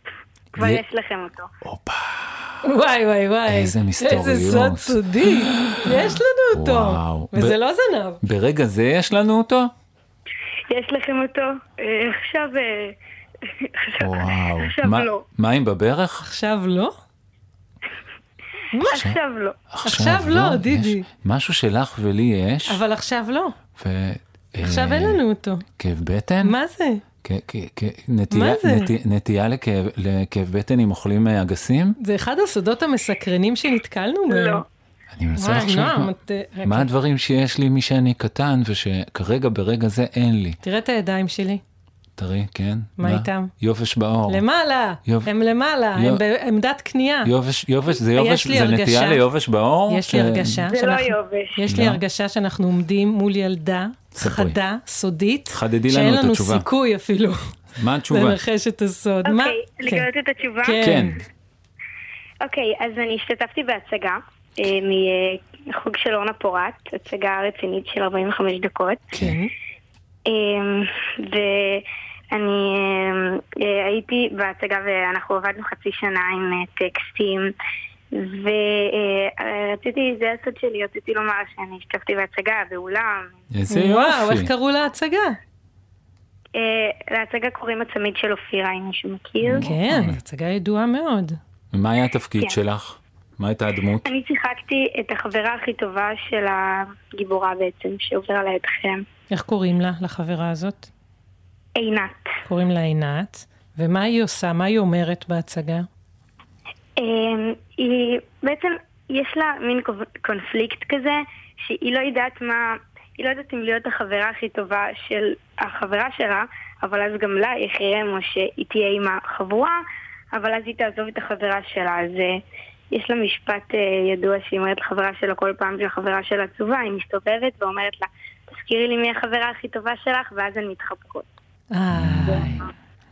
כבר יש לכם אותו. וואי וואי וואי. איזה מסתוריות. איזה סוד סודי. יש לנו אותו. וואו. וזה ב- לא זנב. ברגע זה יש לנו אותו? יש לכם אותו. אה, עכשיו... אה, עכשיו- וואו. עכשיו מה- לא. מים בברך? עכשיו לא? עכשיו לא. עכשיו לא, דידי. יש משהו שלך ולי יש, אבל עכשיו לא. עכשיו אה, אין לנו אותו. כאב בטן? מה זה? נטייה-? נטי- לכאב- לכאב בטן אם אוכלים אה, אגסים? זה אחד הסודות המסקרנים שנתקלנו בהם. לא. אני מנסה לחשוב נועם, מה- את, אה, מה. הדברים שיש לי משאני קטן ושכרגע ברגע זה אין לי. תראה את הידיים שלי. תראי, כן? מה איתם? יובש בעור. למעלה. יוב- הם למעלה. יו- הם בעמדת קנייה. יובש, יובש, זה יש יובש, לי זה הרגשה- נטייה ליובש בעור? יש לי ש- הרגשה זה לא. יובש. יש לי לא? הרגשה שאנחנו עומדים מול ילדה ספרי. חדה, סודית, חדדי לנו שאין את לנו התשובה. סיכוי אפילו מה התשובה? לנחש את הסוד. מה? אוקיי, כן. לגלות את התשובה? כן. כן. אוקיי, אז אני השתתפתי בהצגה אה, מחוג של אורנה פורת, הצגה רצינית של 45 דקות. כן. אמ, ואני אמ, אה, הייתי בהצגה ואנחנו עבדנו חצי שנה עם אה, טקסטים ורציתי, זה הסוד שלי, רציתי לומר שאני השתתפתי בהצגה באולם. איזה וואו, איך יופי. קראו להצגה? אה, להצגה קוראים הצמיד של אופירה, אם מישהו מכיר. כן, הצגה ידועה מאוד. ומה היה התפקיד כן. שלך? מה הייתה הדמות? אני שיחקתי את החברה הכי טובה של הגיבורה בעצם, שעוברה לידכם. איך קוראים לה, לחברה הזאת? עינת. קוראים לה עינת. ומה היא עושה? מה היא אומרת בהצגה? אמ, היא בעצם, יש לה מין קונפ- קונפליקט כזה, שהיא לא יודעת מה, היא לא יודעת אם להיות החברה הכי טובה של החברה שלה, אבל אז גם לה יחרם או שהיא תהיה עם החבורה, אבל אז היא תעזוב את החברה שלה. אז אה, יש לה משפט אה, ידוע שהיא אומרת לחברה שלה כל פעם שהחברה שלה עצובה, היא מסתובבת ואומרת לה, תזכירי לי מי החברה הכי טובה שלך, ואז הן מתחבקות. אה, זה